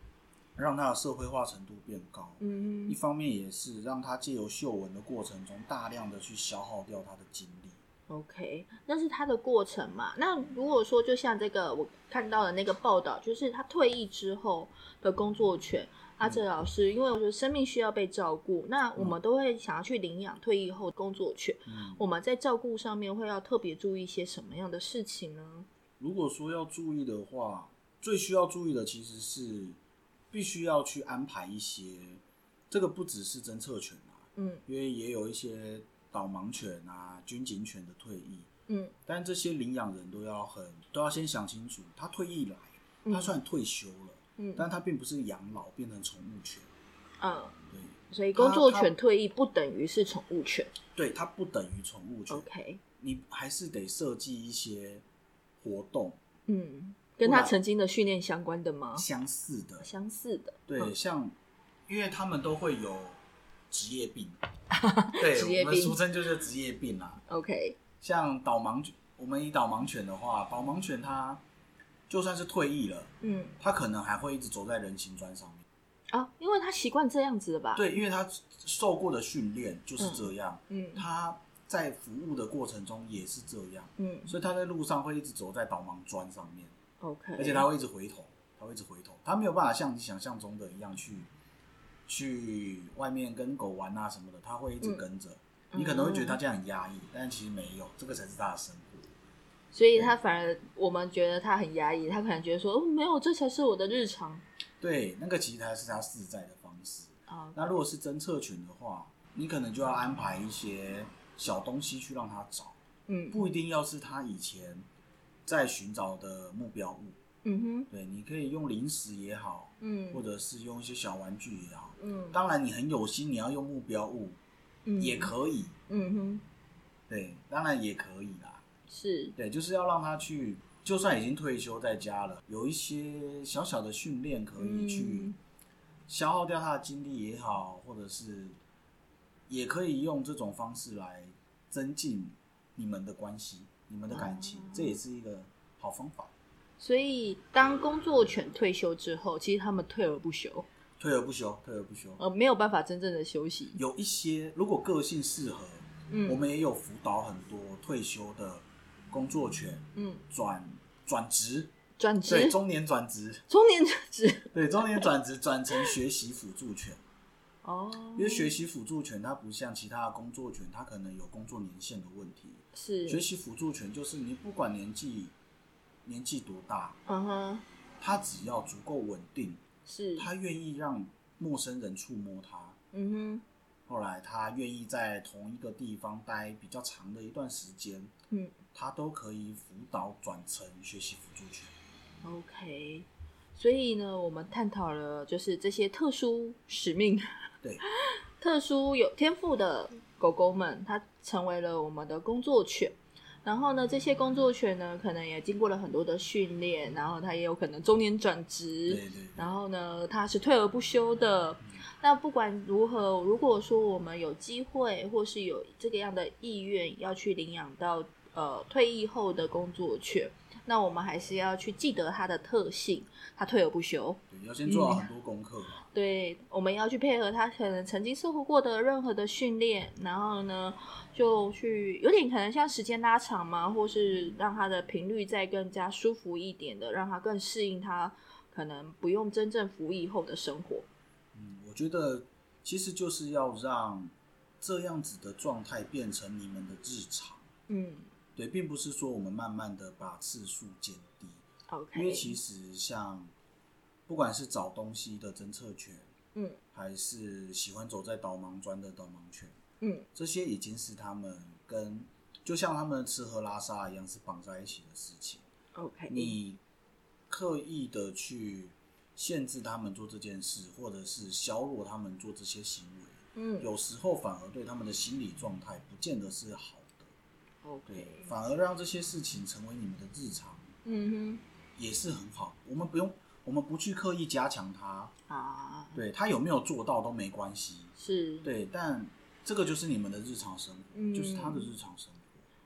让它的社会化程度变高。嗯一方面也是让它借由嗅闻的过程中，大量的去消耗掉它的精力。 OK，那是他的过程嘛？那如果说就像这个我看到的那个报道，就是他退役之后的工作权，阿嗯哲老师，因为我觉得生命需要被照顾，那我们都会想要去领养退役后工作权，嗯，我们在照顾上面会要特别注意一些什么样的事情呢？如果说要注意的话，最需要注意的其实是必须要去安排一些，这个不只是侦测犬啊，嗯因为也有一些导盲犬啊、军警犬的退役，嗯，但这些领养人都要很都要先想清楚，他退役来，嗯他虽然退休了，嗯但他并不是养老变成宠物犬，嗯，对，所以工作他他权退役不等于是宠物权。对，它不等于宠物犬， OK，你还是得设计一些活动嗯，跟不他然曾经的训练相关的吗？相似的，相似的，对，啊嗯像因为他们都会有职业 病，对，职业我们病俗称就是职业病啦、 ，OK，像导盲犬，我们以导盲犬的话，导盲犬它就算是退役了，嗯。它可能还会一直走在人行砖上面。啊，因为他习惯这样子了吧？，对，因为它受过的训练就是这样，嗯它在服务的过程中也是这样，嗯所以它在路上会一直走在导盲砖上面， ，OK，而且它会一直回头，它会一直回头，它没有办法像你想象中的一样去去外面跟狗玩啊什么的，它会一直跟着。你可能会觉得它这样很压抑，但其实没有，这个才是它的生活。所以他反而我们觉得他很压抑，他可能觉得说，哦，没有，这才是我的日常对，那个其实才是它自在的方式。啊，那如果是侦测群的话，你可能就要安排一些小东西去让它找，嗯不一定要是它以前在寻找的目标物。嗯哼，对，你可以用零食也好，嗯或者是用一些小玩具也好。嗯，当然，你很有心，你要用目标物嗯也，可以，嗯哼，对，当然也可以啦。是，对，就是要让他去，就算已经退休在家了，有一些小小的训练可以去嗯消耗掉他的精力也好，或者是也可以用这种方式来增进你们的关系、你们的感情，哦这也是一个好方法。所以当工作犬退休之后，其实他们退而不休，退而不休，退而不休。呃，没有办法真正的休息。有一些如果个性适合，嗯，我们也有辅导很多退休的工作犬嗯转转职，转对职，中年转职，中年转职，对中年转职转成学习辅助犬。哦，因为学习辅助犬它不像其他的工作犬，它可能有工作年限的问题。是学，习辅助犬就是你不管年纪年纪多大，嗯哼，它只要足够稳定，是，它愿意让陌生人触摸它，嗯后来它愿意在同一个地方待比较长的一段时间，哼，嗯。它都可以辅导转成学习辅助犬。 OK，所以呢，我们探讨了就是这些特殊使命、对， 特殊有天赋的狗狗们，它成为了我们的工作犬。然后呢，这些工作犬呢，可能也经过了很多的训练，然后它也有可能中年转职，对对对然后呢，它是退而不休的。那不管如何，如果说我们有机会或是有这个样的意愿要去领养到呃退役后的工作犬，那我们还是要去记得它的特性，它退而不休。对，要先做好很多功课嘛。对，我们要去配合它可能曾经受过的任何的训练，然后呢，就去有点可能像时间拉长嘛，或是让它的频率再更加舒服一点的，让它更适应它可能不用真正服役后的生活。嗯，我觉得其实就是要让这样子的状态变成你们的日常。嗯对，并不是说我们慢慢的把次数减低， ，OK，因为其实像不管是找东西的侦测犬，嗯还是喜欢走在导盲砖的导盲犬，嗯这些已经是他们跟就像他们吃喝拉撒一样是绑在一起的事情。 ，OK，你刻意的去限制他们做这件事，或者是削弱他们做这些行为，嗯有时候反而对他们的心理状态不见得是好的。对，OK，，反而让这些事情成为你们的日常，嗯也是很好。我们不用，我们不去刻意加强它，哼，啊，对他有没有做到都没关系。是，对，但这个就是你们的日常生活，嗯就是他的日常生活。